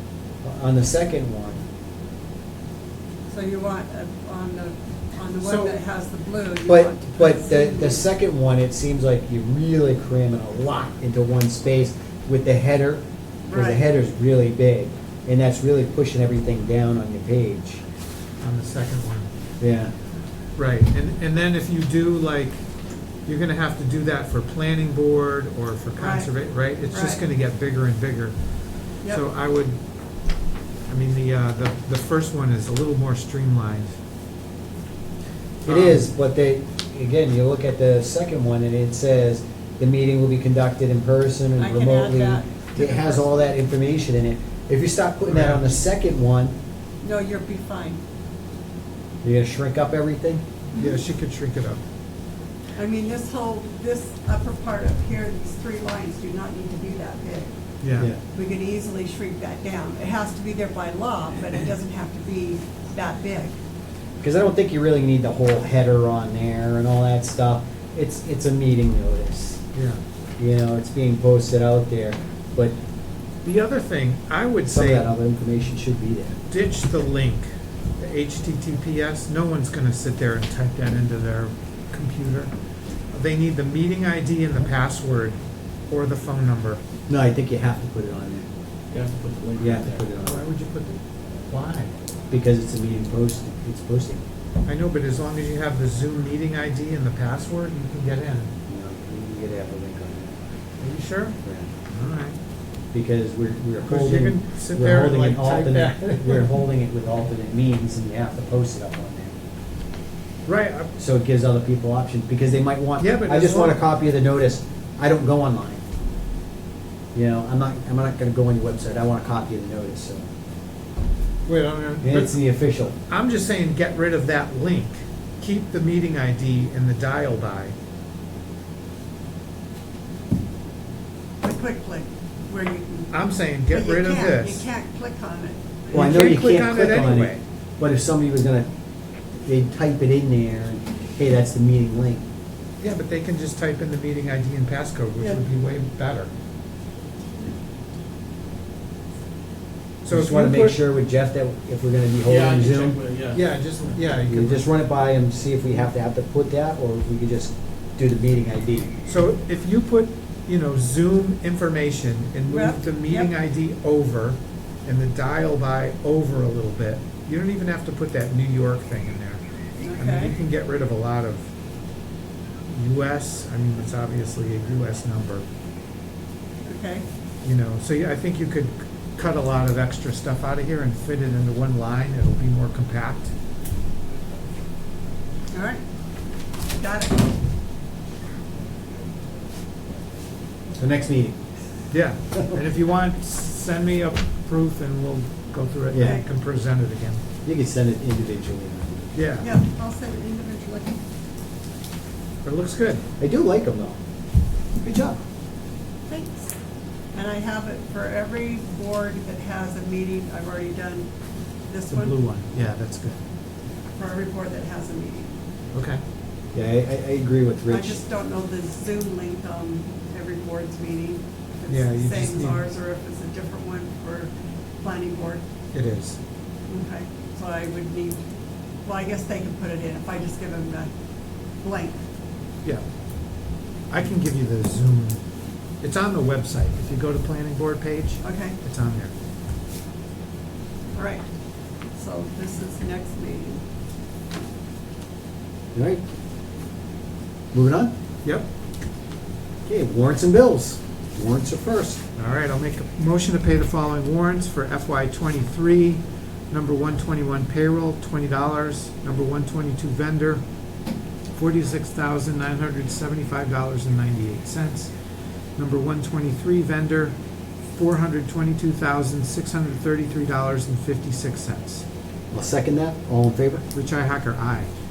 uh, on the second one. So you want, uh, on the, on the So- one that has the blue, you want. But, to but the, the proceed. second one, it seems like you're really cramming a lot into one space with the header, because the Right. header's really big, and that's really pushing everything down on your page. on the second one. Yeah, Right, and, and then if you do like, you're gonna have to do that for planning board or for Right. conserva, right? It's just Right. gonna get bigger and bigger. Yep. So I would, I mean, the, uh, the, the first one is a little more streamlined. Mm-hmm. Um, it is, but they, again, you look at the second one, and it says, the meeting will be conducted in person I and can add remotely. that. It has all that information in it. If you stop putting that on the second one, No, you'll be fine. you're gonna shrink up everything? Yeah, she could shrink it up. I mean, this whole, this upper part up here, these three lines do not need to be that big. Yeah. We could easily shrink that down. It has to be there by law, but it doesn't have to be that big. Because I don't think you really need the whole header on there and all that stuff. It's, it's a meeting notice. Yeah. You know, it's being posted out there, but The other thing, I would some of say that other information should be there. ditch the link, the HTTPS. No one's gonna sit there and type that into their computer. They need the meeting ID and the password or the phone number. No, I think you have to put it on there. You have to put the link You in have to put there. it Why on, would you put the, why? because it's a meeting post, it's posting. I know, but as long as you have the Zoom meeting ID and the password, you can get in. You know, you- you gotta have a link on Are you sure? there. All right. Because we're, we're Because you holding, can sit we're there and, holding it like, type alternate, that. we're holding it with alternate means and you have to post it up on there. Right, uh, So it gives other people options, because they might want, Yeah, but I as just want a long- copy of the notice, I don't go online. You know, I'm not, I'm not gonna go on your website, I want a copy of the notice, so, wait, I'm, and it's but the official. I'm just saying, get rid of that link. Keep the meeting ID and the dial by. The quick click, where you can. I'm saying, Uh, get But you rid of can't- this. You can't click on it. Well, I You know can't you click can't on it click on anyway. it, but if somebody was gonna, they'd type it in there, and, hey, that's the meeting link. Yeah, but they can just type in the meeting ID and passcode, which Yeah. would be way better. So So if just wanna you make put- sure with Jeff that if we're gonna be Yeah, I holding can check Zoom, with it, yeah. Yeah, just, yeah, you you can. just run it by and see if we have to have to put that, or if we could just do the meeting ID. So if you put, you know, Zoom information and Yep, move the meeting yep. ID over and the dial by over a little bit, you don't even have to put that New York thing in there. I mean, Okay. you can get rid of a lot of US, I mean, it's obviously a US number, Okay, you know, so yeah, I think you could cut a lot of extra stuff out of here and fit it into one line, it'll be more compact. all right. Got it. So next meeting. Yeah, and if you want, send me a proof and we'll go through it Yeah. and can present it again. You can send it individually. Yeah, I'll send it individually. It looks good. I do like them though. Good job. Thanks. And I have it for every board that has a meeting. I've already done this The one. blue one, yeah, that's good. For every board that has a meeting. Okay. Yeah, I, I I agree with I Rich. just don't know the Zoom link on every board's meeting. If Yeah, it's you the just same as need- ours or if it's a different one for planning board. It is. Okay, so I would need, well, I guess they can put it in if I just give them the blank. Yeah. I can give you the Zoom. It's on the website. If you go to planning board page, Okay, it's on there. all right. So this is next meeting. All right. Moving on. Yep. Okay, warrants and bills. Warrants are first. All right, I'll make a motion to pay the following warrants for FY twenty-three. Number one twenty-one payroll, twenty dollars. Number one twenty-two vendor, forty-six thousand nine hundred seventy-five dollars and ninety-eight cents. Number one twenty-three vendor, four hundred twenty-two thousand six hundred thirty-three dollars and fifty-six cents. I'll second that. All in favor? Richi Hacker, aye.